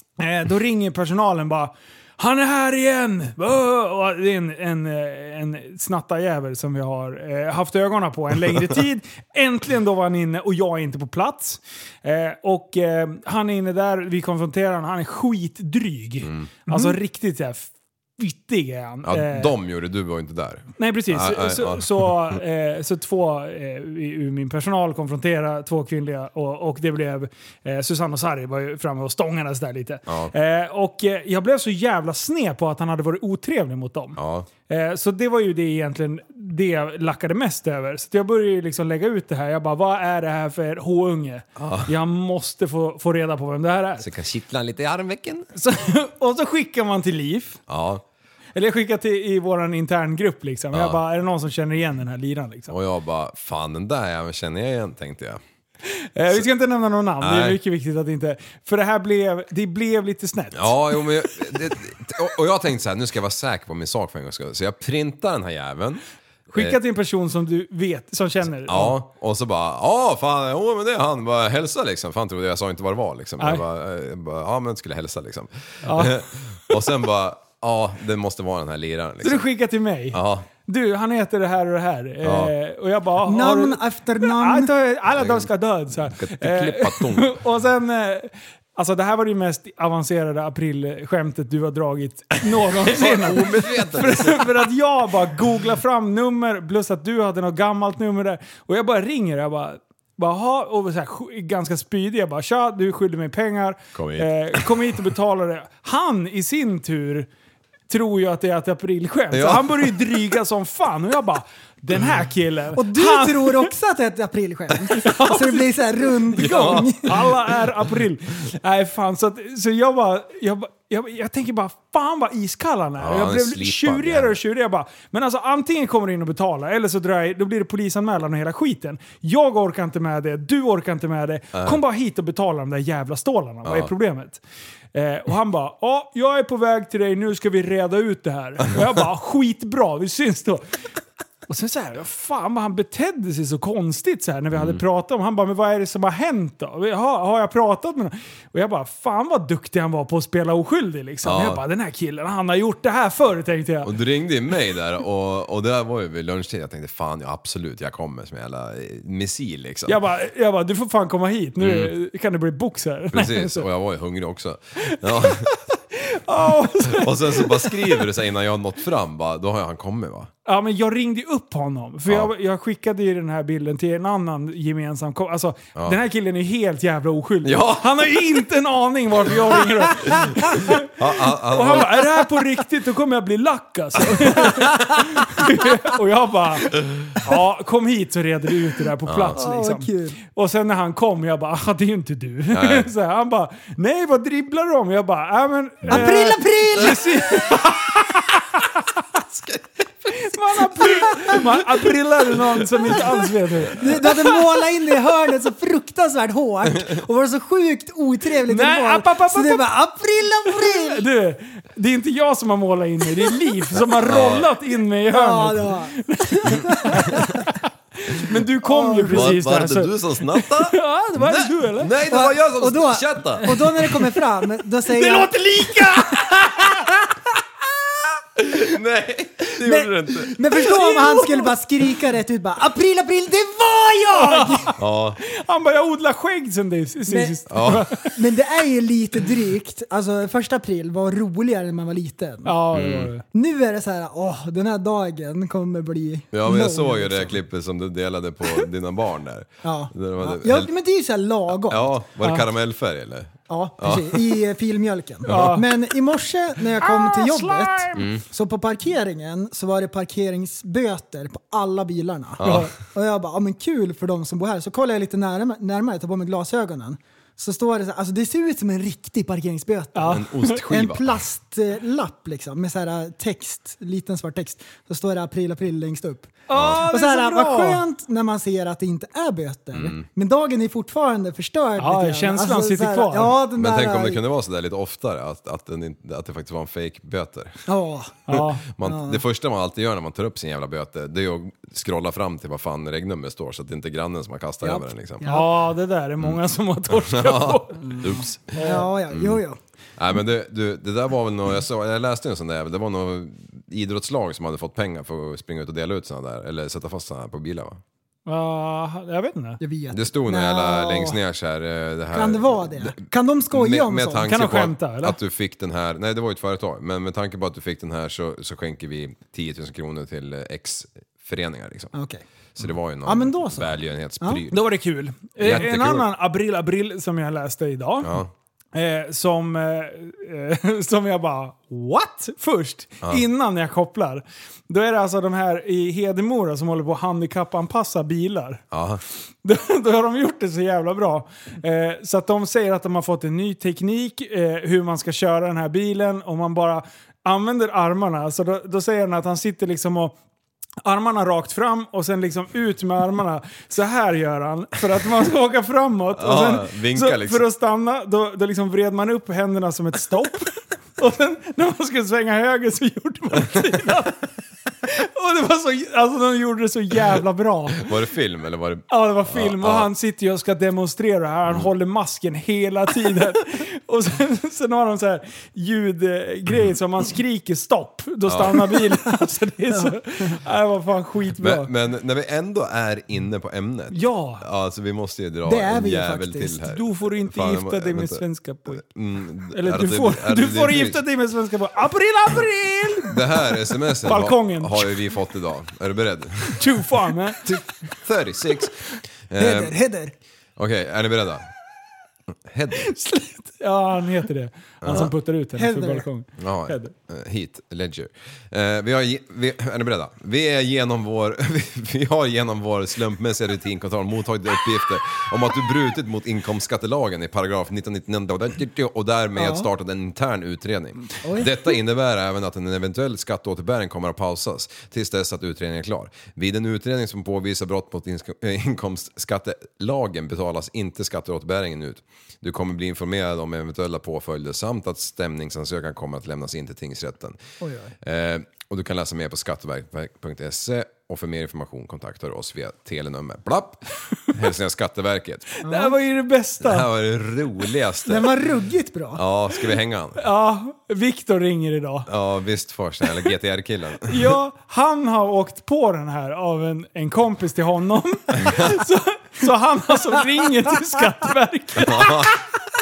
eh, då ringer personalen bara han är här igen! Öh, Och det är en, en, eh, en snattarjävel som vi har eh, haft ögonen på en längre tid. Äntligen då var han inne och jag är inte på plats. Eh, och eh, han är inne där, vi konfronterar honom, han är skitdryg. Alltså riktigt såhär fittig är han. Mm. Ja, Eh, de gjorde det, du var ju inte där. Nej precis. Ah, ah, så, ah. Så, eh, så två eh, i- ur min personal konfronterade två kvinnliga och, och det blev eh, Susanne och Sarri var ju framme och stångades där lite. Ja. Eh, och eh, jag blev så jävla sned på att han hade varit otrevlig mot dem. Ja. Eh, så det var ju det egentligen det jag lackade mest över. Så att jag började ju liksom lägga ut det här. Jag bara, vad är det här för H-unge? Jag måste få, få reda på vem det här är. Så kan kittla lite i armvecken. Så, och så skickar man till Liv. Ja. Eller jag skickar till i vår interngrupp liksom. Jag Ja. bara, är det någon som känner igen den här liran liksom? Och jag bara, fan den där jäveln känner jag igen tänkte jag. Eh, vi ska inte nämna någon namn, det är Nej. mycket viktigt att inte... För det här blev, det blev lite snett. Ja, jo, men jag, det, och- och jag tänkte så här, nu ska jag vara säker på min sak för en gångs skull. Så jag printar den här jäveln. Eh, Skicka till en person som du vet, som känner. Ja, och så bara, ja fan, åh men det är han, bara hälsa liksom. Fan trodde jag, jag sa inte vad det var liksom. Nej. Jag bara, eh, jag bara, ja men skulle hälsa liksom. och sen bara, ja det måste vara den här liraren Så du liksom. skickar till mig. Ja, Du, han heter det här och det här. Eh, och jag bara... har Namn du- efter Ja, jag namn. tar- Alla de ska dö. Så här. inte klippa tång. och sen... Eh, Alltså det här var det ju mest avancerade aprilskämtet du har dragit någonsin. för, för att jag bara googlar fram nummer, plus att du hade något gammalt nummer där. Och jag bara ringer jag bara... bara "Ha", och så här, sk- ganska spydig. Jag bara tja, du skyller mig pengar. Kom hit. Eh, kom hit och betala det. Han i sin tur tror ju att det är ett aprilskämt. Ja. Så han börjar ju dryga som fan. Och jag bara, den här killen. Och du han, tror också att det är ett aprilskämt. så det blir så här rundgång. Alla är april. Nej fan, så, att, så jag bara... Jag, bara- jag, jag tänker bara, fan vad iskall han är. Ja, jag han blev är slipad, tjurigare jävel. och tjurigare. Jag bara, men alltså antingen kommer du in och betalar, eller så drar jag, då blir det polisanmälan och hela skiten. Jag orkar inte med det, du orkar inte med det. Kom bara hit och betala de där jävla stålarna. Vad är problemet? Eh, och han bara, ja, jag är på väg till dig, nu ska vi reda ut det här. Och jag bara, skitbra, vi syns då. Och sen så här, fan vad han betedde sig så konstigt så här när vi Mm. hade pratat om Han bara, men vad är det som har hänt då? Har, har jag pratat med någon? Och jag bara, fan vad duktig han var på att spela oskyldig liksom. Ja. Jag bara, den här killen, han har gjort det här förr tänkte jag. och du ringde ju mig där och, och det var ju vid lunchtid. Jag tänkte fan ja absolut, jag kommer som en jävla eh, missil liksom. Jag bara, jag bara, du får fan komma hit, nu kan det bli box här. Mm. Precis, och jag var ju hungrig också. Ja. Ja, och så- Och sen så bara skriver du så här innan jag har nått fram, bara, då har han kommit va? ja, men jag ringde ju upp honom, för Ja. jag, jag skickade ju den här bilden till en annan gemensam kom- Alltså, den här killen är ju helt jävla oskyldig. Ja. Han har ju inte en aning varför jag ringer upp. Ja, han- han- Och han bara, är det här på riktigt då kommer jag bli lack alltså. och jag bara, ja kom hit så reder du ut det där på plats Ja, vad liksom. kul. Och sen när han kom, jag bara, ah, det är ju inte du. Så här, han bara, nej vad dribblar du om? Jag bara, äh, men... eh, April, april! Precis. Man, april, man aprillar någon som inte alls vet hur. Du, du hade målat in det i hörnet så fruktansvärt hårt och var så sjukt otrevligt Nej, humör. app, app, app, Så det app. var april, april! Du, det är inte jag som har målat in mig, det är Liv som har rollat in mig i Ja, hörnet. det var. Men du kom ju precis var, var där. det så- du som snattade? Ja, det var det du eller? Nej, det var jag Och som då- chattade! Och då när det kommer fram, då säger jag... lika! Nej, det gjorde du men, inte. men förstå om han skulle bara skrika rätt ut bara april, april, det var jag! Ja, Han bara, jag odlar skägg sen det Men, sist. ja. men det är ju lite drygt. Alltså första april var roligare när man var liten. Ja, det Mm. var det. Nu är det så här, åh, den här dagen kommer bli ja men jag lång. såg ju det där klippet som du delade på dina barn där. Ja. Där de Ja, hade- ja, men det är ju så här lagom. ja, var det karamellfärg eller? Ja, precis. I eh, filmjölken. Men i morse när jag kom Ah, till jobbet, Mm. så på parkeringen så var det parkeringsböter på alla bilarna. Och jag bara, ja men kul för de som bor här. Så kollar jag lite närmare, närmare tar på mig glasögonen. Så står det så här, alltså det ser ut som en riktig parkeringsböter. En En ostskiva. plastlapp liksom med så här text, liten svart text. Så står det april, april längst upp. Ja, det Och så är här, så vad bra! skönt när man ser att det inte är böter. Mm. Men dagen är fortfarande förstörd. Ja, lite grann. Alltså, känslan sitter så här, kvar. Ja, den Men där, tänk om det kunde vara sådär lite oftare, att, att, den, inte- att det faktiskt var en fake böter. Ja. Ja. Man, Det första man alltid gör när man tar upp sin jävla böter, det är att scrolla fram till vad fan regnumret står så att det inte är grannen som har kastat över den liksom. ja, det där är många som har torskat på. Ups. Ja, ja, Mm. jo, jo. Nej men det, du, det där var väl något, jag, såg, jag läste en sån där, det var något idrottslag som hade fått pengar för att springa ut och dela ut såna där, eller sätta fast såna här på bilar va? Ja, jag vet inte. Jag vet. Det stod någon jävla Nå. längst ner så här, eh, det här Kan det vara det? Kan de skoja Med, om med sånt? tanke Kan de på skämta, att, eller? att du fick den här, nej det var ju ett företag, men med tanke på att du fick den här så, så skänker vi 10 000 kronor till eh, X föreningar liksom. Okej. Så det var ju någon Ja, men då så. välgörenhetspryl. Då var det kul. Eh, Jättekul. En annan april april som jag läste idag. Ja. Eh, som, eh, eh, som jag bara what? Först, innan jag kopplar. Då är det alltså de här i Hedemora som håller på att handikappanpassa bilar. Ja. Då, då har de gjort det så jävla bra. Eh, så att de säger att de har fått en ny teknik eh, hur man ska köra den här bilen om man bara använder armarna. Så då, då säger han att han sitter liksom och Armarna rakt fram och sen liksom ut med armarna. Så här gör han för att man ska åka framåt. Och sen, Ja, vinka så liksom. För att stanna, då, då liksom vred man upp händerna som ett stopp. Och sen när man skulle svänga höger så gjorde man sidan. Och det var så, alltså de gjorde det så jävla bra. Var det film eller var det... Ja, det var film och han sitter ju och ska demonstrera här. Han Mm. håller masken hela tiden. och sen, sen har de så här ljudgrejer som man skriker stopp, då stannar bilen. Alltså det är så... Nej, det var fan skitbra. Men, men när vi ändå är inne på ämnet. ja, Ja, så vi måste ju dra Det är en vi ju jävel faktiskt. till här. då får du inte Fan, jag må- gifta dig med vänta. svenska pojkar. Mm, Eller är du det- får, är du det- får gifta dig med svenska pojkar. April, april! Det här smset Balkongen. har, har ju vi fått idag. Är du beredd? Too far man. Typ. 36. Eh, Heder, heder. Okej, är ni beredda? Header. Ja, han heter det. Han som puttar ut henne för Heather. balkongen. Ja, Header. eh, hit, Ledger. Eh, vi har, ge- vi, är ni beredda? Vi, är genom vår, vi, vi har genom vår slumpmässiga rutinkontroll mottagit uppgifter om att du brutit mot inkomstskattelagen i paragraf 1999 och därmed startat en intern utredning. Detta innebär även att en eventuell skatteåterbäring kommer att pausas tills dess att utredningen är klar. Vid en utredning som påvisar brott mot insk- eh, inkomstskattelagen betalas inte skatteåterbäringen ut. Du kommer bli informerad om eventuella påföljder samt att stämningsansökan kommer att lämnas in till tingsrätten. Eh, och du kan läsa mer på skatteverket.se E och för mer information kontaktar du oss via telenummer. Blapp! Hälsningar Skatteverket. Det här var ju Det det här bästa. var det roligaste. Den var ruggigt bra. Ja, ska vi hänga han? Ja, Viktor ringer idag. Ja, visst farsan, eller GTR-killen. Ja, han har åkt på den här av en, en kompis till honom. så, så han alltså ringer till Skatteverket.